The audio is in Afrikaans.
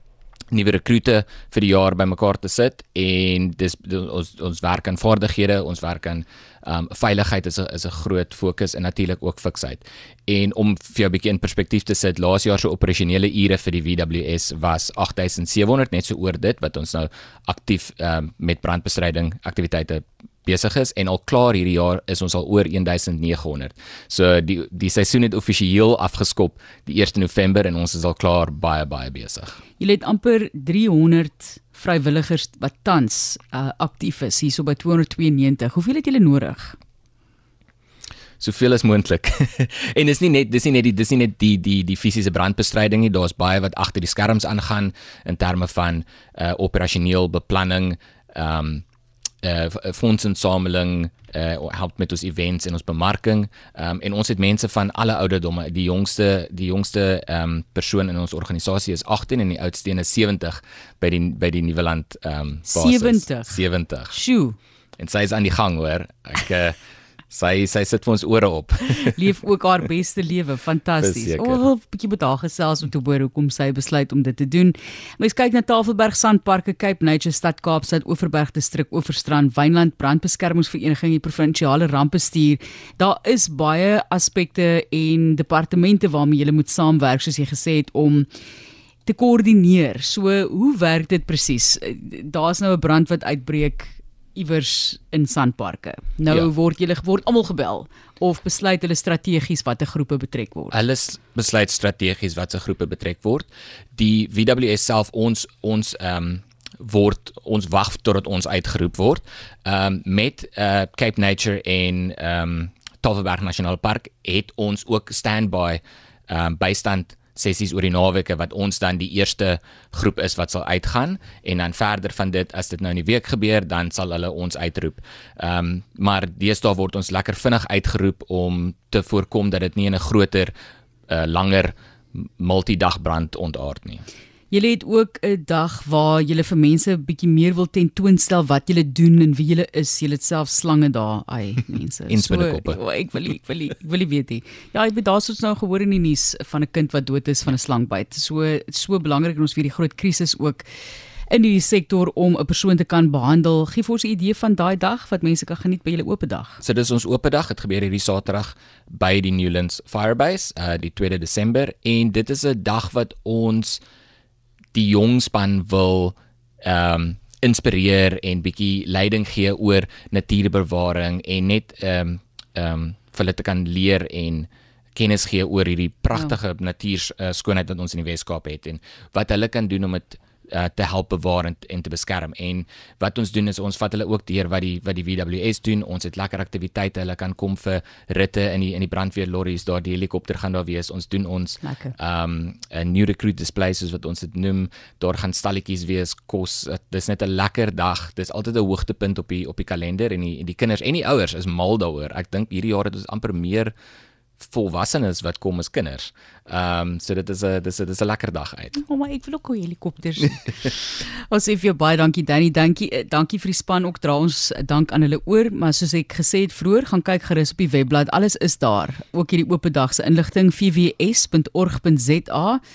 nuwe rekrute vir die jaar bymekaar te sit en dis ons ons werk aan vaardighede, ons werk aan ehm um, veiligheid is 'n is 'n groot fokus en natuurlik ook fiksheid. En om vir jou 'n bietjie in perspektief te sit, laas jaar se operasionele ure vir die WWS was 8700 net so oor dit wat ons nou aktief ehm um, met brandbestryding aktiwiteite besig is en al klaar hierdie jaar is ons al oor 1900. So die die seisoen het offisieel afgeskop die 1 November en ons is al klaar baie baie besig. Jy het amper 300 vrywilligers wat tans uh, aktief is hierso by 292. Hoeveel het julle nodig? soveel as moontlik. en dis nie net dis nie net die dis nie net die die die fisiese brandbestryding nie, daar's baie wat agter die skerms aangaan in terme van uh operasioneel beplanning, ehm um, uh fondsinsameling uh help met ons events en ons bemarking. Um, en ons het mense van alle ouderdomme. Die jongste die jongste um, persoon in ons organisasie is 18 en die oudste is 70 by die by die Nieuweland um, basis. 70 70 sjoe. En sy is aan die gang hoor. Ek uh, Sy sy sit vir ons ore op. Leef ook haar beste lewe, fantasties. O, oh, bietjie met haar gesels om te hoor hoekom sy besluit om dit te doen. Mens kyk na Tafelberg Sandparke, Cape Nature Stad Kaapstad, Oeverberg distrik, Oeverstrand, Wynland Brandbeskermingsvereniging, die provinsiale rampbestuur. Daar is baie aspekte en departemente waarmee jy moet saamwerk soos jy gesê het om te koördineer. So, hoe werk dit presies? Daar's nou 'n brand wat uitbreek iewers in sandparke. Nou ja. word julle word almal gebel of besluit hulle strategies watter groepe betrek word. Hulle besluit strategies watter groepe betrek word. Die WWS self ons ons ehm um, word ons wag totdat ons uitgeroep word. Ehm um, met uh, Cape Nature en ehm um, Tafelberg National Park het ons ook standby ehm um, bystand sessies oor die naweke wat ons dan die eerste groep is wat sal uitgaan en dan verder van dit as dit nou in die week gebeur dan sal hulle ons uitroep. Ehm um, maar deesdae word ons lekker vinnig uitgeroep om te voorkom dat dit nie in 'n groter uh, langer multidagbrand ontaard nie. Julle het ook 'n dag waar julle vir mense 'n bietjie meer wil tentoonstel wat julle doen en wie julle is. Julle het self slange daar, ai mense. so, oh, ek wil ek wil ek wil weet nie. Ja, ek weet daar's ons nou gehoor in die nuus van 'n kind wat dood is van 'n slangbyt. So so belangrik en ons vir die groot krisis ook in die sektor om 'n persoon te kan behandel. Gee vir ons 'n idee van daai dag wat mense kan geniet by julle oop dag. So dis ons oop dag. Dit gebeur hierdie Saterdag by die Newlands Firebase, uh die 2de Desember en dit is 'n dag wat ons die jong span wil ehm um, inspireer en bietjie leiding gee oor natuurbewaring en net ehm um, ehm um, vir hulle te kan leer en kennis gee oor hierdie pragtige ja. natuur uh, skoonheid wat ons in die Weskaap het en wat hulle kan doen om dit uh, te help bewaar en, en te beskerm. En wat ons doen is ons vat hulle ook deur wat die wat die WWS doen. Ons het lekker aktiwiteite. Hulle kan kom vir ritte in die in die brandweer lorries daar die helikopter gaan daar wees. Ons doen ons ehm um, 'n new recruit displays wat ons dit noem. Daar gaan stalletjies wees, kos. Dis net 'n lekker dag. Dis altyd 'n hoogtepunt op die op die kalender en die en die kinders en die ouers is mal daaroor. Ek dink hierdie jaar het ons amper meer volwassenes wat kom as kinders. Ehm um, so dit is 'n dis 'n dis 'n lekker dag uit. O, oh, maar ek wil ook 'n helikopter sien. ons sê vir jou baie dankie Danny, dankie eh, dankie vir die span ook dra ons dank aan hulle oor, maar soos ek gesê het vroeër, gaan kyk gerus op die webblad, alles is daar. Ook hierdie oop dag se inligting vws.org.za